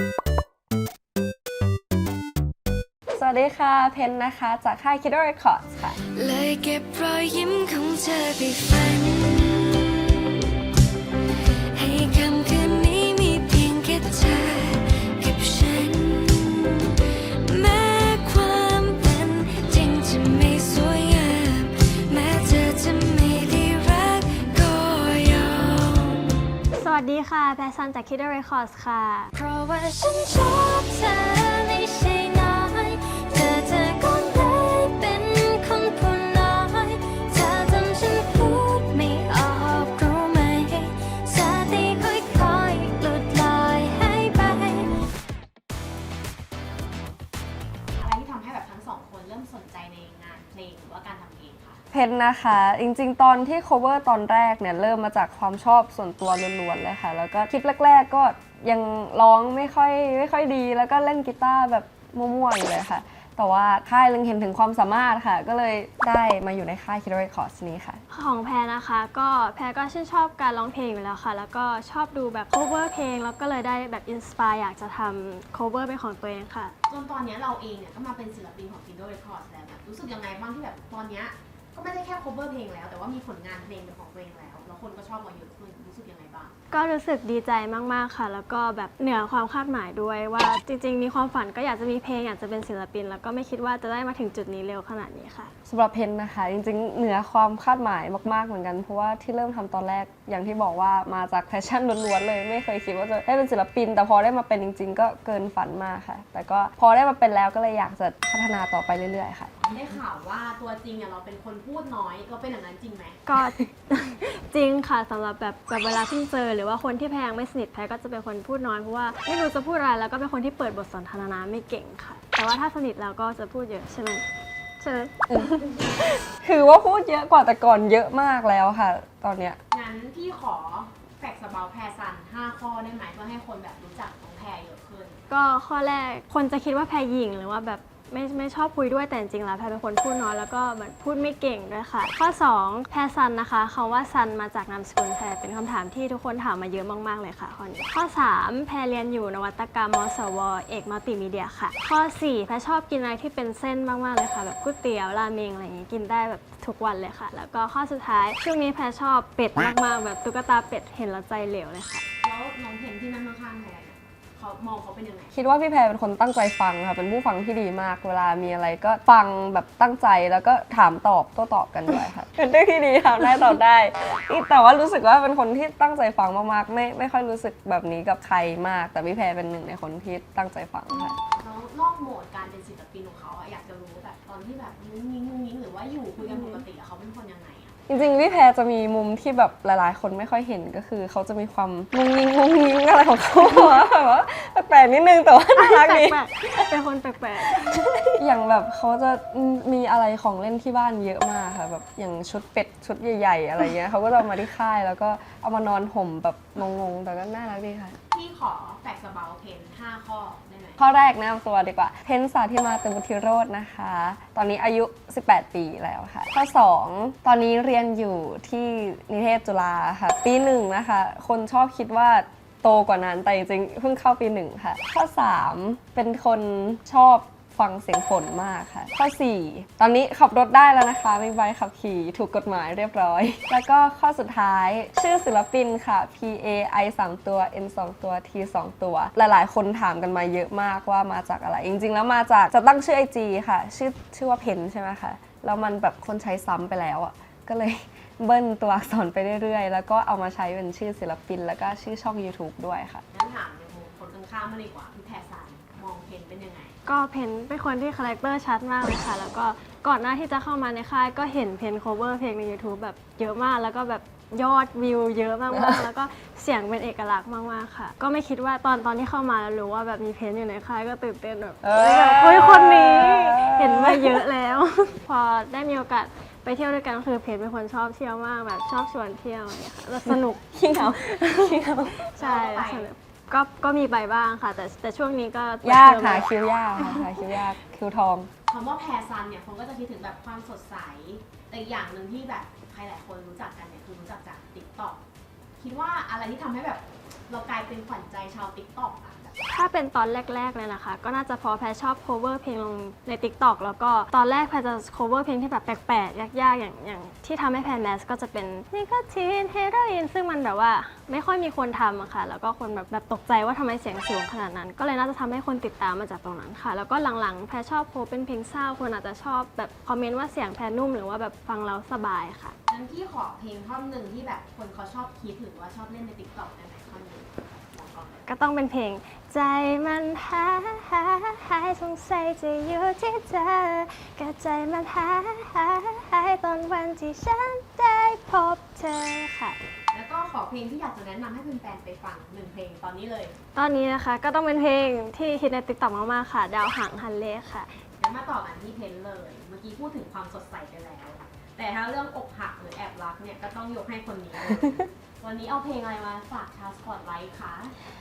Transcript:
วัสดีค่ะ เพนนะคะ จากค่าย Kiddo Records ค่ะ เลยเก็บรอยยิ้มของเธอไปฝัน ให้คำคืนนี้มีเพียงแค่เธอกับฉัน แม้ความเป็นจริงจะไม่สวยงาม แม้เธอจะไม่ได้รักก็ยอม สวัสดีค่ะ แพรซันจาก Kiddo Records ค่ะ เพราะว่าฉันชอบเธอไม่ใช่น้อย นนะคะ จริงๆ ตอนที่ cover ตอนแรกเนี่ยเริ่มมาจากความชอบส่วนตัวล้วนๆเลยค่ะ แล้วก็คลิปแรก ๆ ก็ยังร้องไม่ค่อยไม่ค่อยดี แล้วก็เล่นกีตาร์แบบมั่วๆอยู่เลยค่ะ แต่ว่าค่ายเล็งเห็นถึงความสามารถค่ะ ก็เลยได้มาอยู่ในค่าย Kiddo Records นี้ค่ะ ของแพรนะคะ ก็แพรก็ชื่นชอบการร้องเพลงอยู่แล้วค่ะ แล้วก็ชอบดูแบบ cover เพลง แล้วก็เลยได้แบบอินสปายอยากจะทำ cover เป็นของตัวเองค่ะ จนตอนเนี้ยเราเองเนี่ยก็มาเป็นศิลปินของ Kindle Records แล้วแบบรู้สึกยังไงบ้างที่แบบตอนเนี้ย ก็ไม่ได้แค่ cover เพลงแล้ว แต่ว่ามีผลงานเพลงเป็นของตัวเองแล้ว แล้วคนก็ชอบเราเยอะขึ้นรู้สึกยังไงบ้าง ก็รู้สึกดีใจมากๆค่ะ แล้วก็แบบเหนือความคาดหมายด้วยว่าจริง ๆ มีความฝันก็อยากจะมีเพลงอยากจะเป็นศิลปิน แล้วก็ไม่คิดว่าจะได้มาถึงจุดนี้เร็วขนาดนี้ค่ะ สำหรับเพนนะคะ จริงๆ เหนือความคาดหมายมากๆเหมือนกัน เพราะว่าที่เริ่มทำตอนแรกอย่างที่บอกว่ามาจากแพชชั่นล้วนๆเลย ไม่เคยคิดว่าจะได้เป็นศิลปิน แต่พอได้มาเป็นจริง ๆ ก็เกินฝันมากค่ะ แต่ก็พอได้มาเป็นแล้วก็เลยอยากจะพัฒนาต่อไปเรื่อยๆค่ะได้ข่าวว่าตัวจริงเนี่ยเราเป็นคนพูดน้อยเราเป็นอย่างนั้นจริงไหมก็ จริงค่ะสำหรับแบบแบบเวลาเพิ่งเจอ หรือว่าคนที่แพงไม่สนิทแพรก็จะเป็นคนพูดน้อยเพราะว่าไม่รู้จะพูดอะไรแล้วก็เป็นคนที่เปิดบทสนทนาไม่เก่งค่ะ แต่ว่าถ้าสนิทแล้วก็จะพูดเยอะใช่ไหมใช่ไหมคือว่าพูดเยอะกว่าแต่ก่อนเยอะมากแล้วค่ะ ตอนเนี้ย งั้นพี่ขอแฟกซ์สเบลแพรซัน5ข้อได้ไหมเพื่อให้คนแบบรู้จักน้องแพรเยอะขึ้น ก็ข้อแรกคนจะคิดว่าแพรหญิงหรือว่าแบบ ไม่ไม่ชอบคุยด้วยแต่จริงๆแล้วแพรเป็นคนพูดน้อยแล้วก็เหมือนพูดไม่เก่งด้วยค่ะ ข้อ 2 แพรซันนะคะคาว่าซันมาจากนามสกุลแพรเป็นคำถามที่ทุกคนถามมาเยอะมากๆเลยค่ะข้อนี้ข้อ 3 แพรเรียนอยู่นวัตกรรมมสว เอกมัลติมีเดียค่ะ ข้อ 4 แพรชอบกินอะไรที่เป็นเส้นมากๆเลยค่ะ แบบก๋วยเตี๋ยวราเมงอะไรอย่างงี้กินได้แบบทุกวันเลยค่ะ แล้วก็ข้อสุดท้ายช่วงนี้แพรชอบเป็ดมากๆ แบบตุ๊กตาเป็ดเห็นแล้วใจเหลวเลยค่ะแล้วน้องเพนที่นั่งข้างๆแพร เนี่ยเขามองเขาเป็นยังไง คิดว่าพี่แพรเป็นคนตั้งใจฟังค่ะเป็นผู้ฟังที่ดีมาก เวลามีอะไรก็ฟังแบบตั้งใจแล้วก็ถามตอบโต้ตอบกันด้วยค่ะ เป็นเรื่องที่ดีถามได้ตอบได้นี่แต่ว่ารู้สึกว่าเป็นคนที่ตั้งใจฟังมากๆไม่ไม่ค่อยรู้สึกแบบนี้กับใครมาก แต่พี่แพรเป็นหนึ่งในคนที่ตั้งใจฟังค่ะแล้วนอกโหมดการเป็นศิลปินของเขาอะอยากจะรู้แบบตอนที่แบบงุ้งงิ้งงุ้งงิ้งหรือว่าอยู่คุยกันปกติอะเขาเป็นคนยังไงอะ จริงๆพี่แพรจะมีมุมที่แบบหลายๆ คนไม่ค่อยเห็นก็คือเขาจะมีความงุ้งงิ้งงุ้งงิ้งอะไรของเขาแบบว่าแปลกๆนิดนึงแต่ว่าน่ารักแปดีลกๆเป็นคนแปลกๆอย่างแบบเขาจะมีอะไรของเล่นที่บ้านเยอะมากค่ะแบบอย่างชุดเป็ดชุดใหญ่ ๆ อะไรเงี้ยเขาก็จะเอามาที่ค่ายแล้วก็เอามานอนห่มแบบงงๆแต่ก็น่ารักดีค่ะ พี่ขอแฟกซ์สเบลเพน5ข้อได้ไหม ข้อแรกแนะนำตัวดีกว่า เพนสาธิมาเตมุทิโรจน์นะคะ ตอนนี้อายุ 18 ปีแล้วค่ะ ข้อ 2 ตอนนี้เรียนอยู่ที่นิเทศจุฬาค่ะ ปีหนึ่งนะคะ คนชอบคิดว่าโตกว่านั้นแต่จริงๆเพิ่งเข้าปีหนึ่งค่ะ ข้อ 3 เป็นคนชอบ ฟังเสียงฝนมากค่ะ ข้อ 4 ตอนนี้ขับรถได้แล้วนะคะ มีใบขับขี่ถูกกฎหมายเรียบร้อย แล้วก็ข้อสุดท้ายชื่อศิลปินค่ะ P A I 3 ตัว N 2 ตัว T 2 ตัว หลายๆ คนถามกันมาเยอะมากว่ามาจากอะไร จริง ๆ แล้วมาจากจะตั้งชื่อ IG ค่ะ ชื่อชื่อว่าเพนใช่ไหมคะ แล้วมันแบบคนใช้ซ้ำไปแล้วอะ ก็เลยเบิ้ลตัวอักษรไปเรื่อยๆ แล้วก็เอามาใช้เป็นชื่อศิลปิน แล้วก็ชื่อช่อง YouTube ด้วยค่ะ งั้นถามในมุมคนข้างๆมาดีกว่า ก็เพนเป็นคนที่คาแรคเตอร์ชัดมากเลยค่ะ แล้วก็ก่อนหน้าที่จะเข้ามาในค่ายก็เห็นเพน cover เพลงใน YouTube แบบเยอะมาก แล้วก็แบบยอดวิวเยอะมากๆ แล้วก็เสียงเป็นเอกลักษณ์มากๆค่ะ ก็ไม่คิดว่าตอนตอนที่เข้ามาแล้วรู้ว่าแบบมีเพนอยู่ในค่ายก็ตื่นเต้นแบบเอ้ยแบบเฮ้ยคนนี้เห็นมาเยอะแล้ว พอได้มีโอกาสไปเที่ยวด้วยกันคือเพนเป็นคนชอบเที่ยวมากแบบชอบชวนเที่ยวอะไรอย่างเงี้ยค่ะแล้วสนุก ขี้เหงาขี้เหงาใช่สนุก ก็ก็มีไปบ้างค่ะ แต่แต่ช่วงนี้ก็ยากเปิดเทอมหาแล้วคิวยากค่ะหาคิวยากคิวทอง คำว่าแพรซันเนี่ยคนก็จะคิดถึงแบบความสดใส แต่อีกอย่างหนึ่งที่แบบใครหลายคนรู้จักกันเนี่ยคือรู้จักจากติ๊กต็อกคิดว่าอะไรที่ทำให้แบบเรากลายเป็นขวัญใจชาวติ๊กต็อกอะแบบ ถ้าเป็นตอนแรกๆเลยนะคะ ก็น่าจะเพราะแพรชอบ cover เพลงลงใน TikTok แล้วก็ตอนแรกแพรจะ cover เพลงที่แบบแปลกๆ ยากๆ อย่างอย่างที่ทำให้แพรแมสก็จะเป็นนี่ก็ทีนเฮโรอีนซึ่งมันแบบว่าไม่ค่อยมีคนทำอะค่ะ แล้วก็คนแบบแบบตกใจว่าทำไมเสียงสูงขนาดนั้น ก็เลยน่าจะทำให้คนติดตามมาจากตรงนั้นค่ะ แล้วก็หลังๆ แพรชอบโพสเป็นเพลงเศร้าคนอาจจะชอบแบบคอมเมนต์ว่าเสียงแพรนุ่มหรือว่าแบบฟังแล้วสบายค่ะ งั้นพี่ขอเพลงท่อนหนึ่งที่แบบคนเขาชอบคิดหรือว่าชอบเล่นในติ๊กต็อกได้ไหมท่อนหนึ่งลองก่อนก็ต้องเป็นเพลง ใจมันหาหาหายสงสัยจะอยู่ที่เธอก็ใจมันหาหาหายตอนวันที่ฉันได้พบเธอค่ะ แล้วก็ขอเพลงที่อยากจะแนะนำให้แฟนๆไปฟังหนึ่งเพลงตอนนี้เลยตอนนี้นะคะก็ต้องเป็นเพลงที่ฮิตในติ๊กต็อกมากๆค่ะ ดาวหางฮันเล่ค่ะงั้นมาต่อกันที่เพนเลย เมื่อกี้พูดถึงความสดใสไปแล้ว แต่ถ้าเรื่องอกหักหรือแอบรักเนี่ยก็ต้องยกให้คนนี้เลยวันนี้เอาเพลงอะไรมาฝากชาวสปอตไลท์คะ